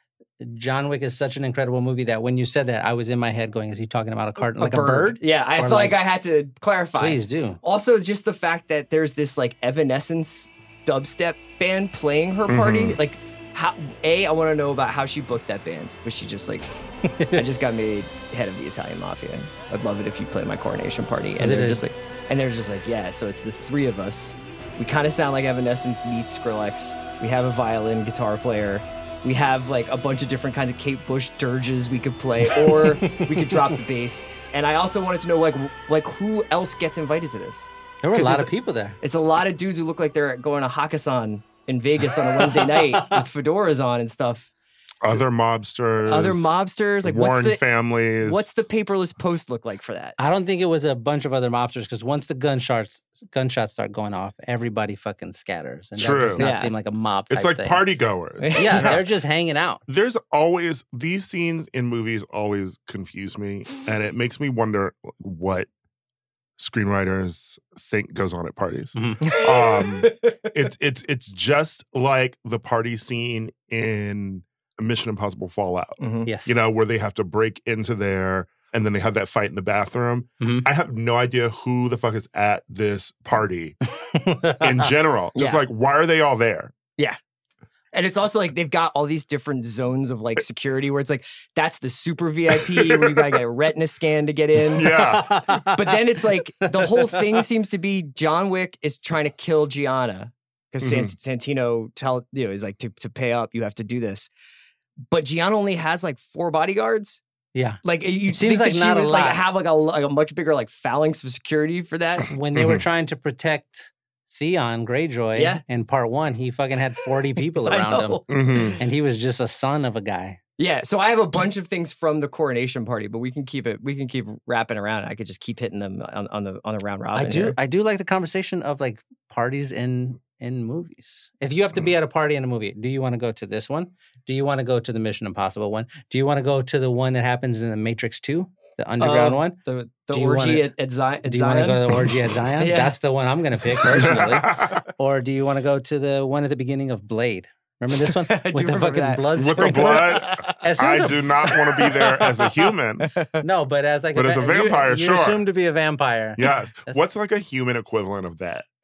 John Wick is such an incredible movie that when you said that, I was in my head going, "Is he talking about a cardinal, like a bird?" Yeah, I Or felt like, like- I had to clarify. Please do. Also, just the fact that there's this like Evanescence dubstep band playing her party. Mm-hmm. Like, how, A, I want to know about how she booked that band. Was she just like, I just got made head of the Italian mafia. I'd love it if you play my coronation party. And Is it they're a- just like, and they're just like, yeah, so it's the three of us. We kind of sound like Evanescence meets Skrillex. We have a violin guitar player. We have like a bunch of different kinds of Kate Bush dirges we could play, or we could drop the bass. And I also wanted to know like w- like who else gets invited to this. There were a 'Cause lot it's- of people there. It's a lot of dudes who look like they're going to Hakkasan in Vegas on a Wednesday night with fedoras on and stuff. Other mobsters. Other mobsters, like Warren what's the families. what's the paperless post look like for that? I don't think it was a bunch of other mobsters because once the gunshots gunshots start going off, everybody fucking scatters, and True. that does not Yeah. seem like a mob. it's type like thing. party goers. Yeah, they're just hanging out. There's always these scenes in movies always confuse me, and it makes me wonder what screenwriters think goes on at parties. Mm-hmm. Um, it's it's it's just like the party scene in Mission Impossible Fallout. Mhm. Yes, You know, where they have to break into there and then they have that fight in the bathroom. Mhm. I have no idea who the fuck is at this party in general. Just Yeah. like why are they all there? And it's also like they've got all these different zones of like security where it's like that's the super VIP where you gotta get a retina scan to get in. Yeah. But then it's like the whole thing seems to be John Wick is trying to kill Gianna because Mm-hmm. Santino tell you know is like to to pay up you have to do this, but Gianna only has like four bodyguards. yeah, Like you It seems like that she not a would, like, lot. have like a like a much bigger like phalanx of security for that. when they Mm-hmm. were trying to protect Theon Greyjoy Yeah. in part one, he fucking had forty people I around Hmm. him, know. Mhm. and he was just a son of a guy. Yeah, so I have a bunch of things from the coronation party, but we can keep it. We can keep wrapping around. I could just keep hitting them on, on the on the round I robin. do, here. I do like the conversation of like parties in in movies. If you have to be Mm. at a party in a movie, do you want to go to this one? Do you want to go to the Mission Impossible one? Do you want to go to the one that happens in the Matrix Two, the underground Uh, one? the the Do you wanna- orgy at, at, Zi- at Do you want Zion. to go to the orgy at Zion? Yeah. That's the one I'm going to pick personally. or do you want to go to the one at the beginning of Blade? Remember this one I do with the remember fucking that. blood? With the sprinkler? blood, As soon as I a- do not want to be there as a human. No, but as like But as a va- you- vampire, you're sure. assumed to be a vampire. Yes. That's- What's like a human equivalent of that?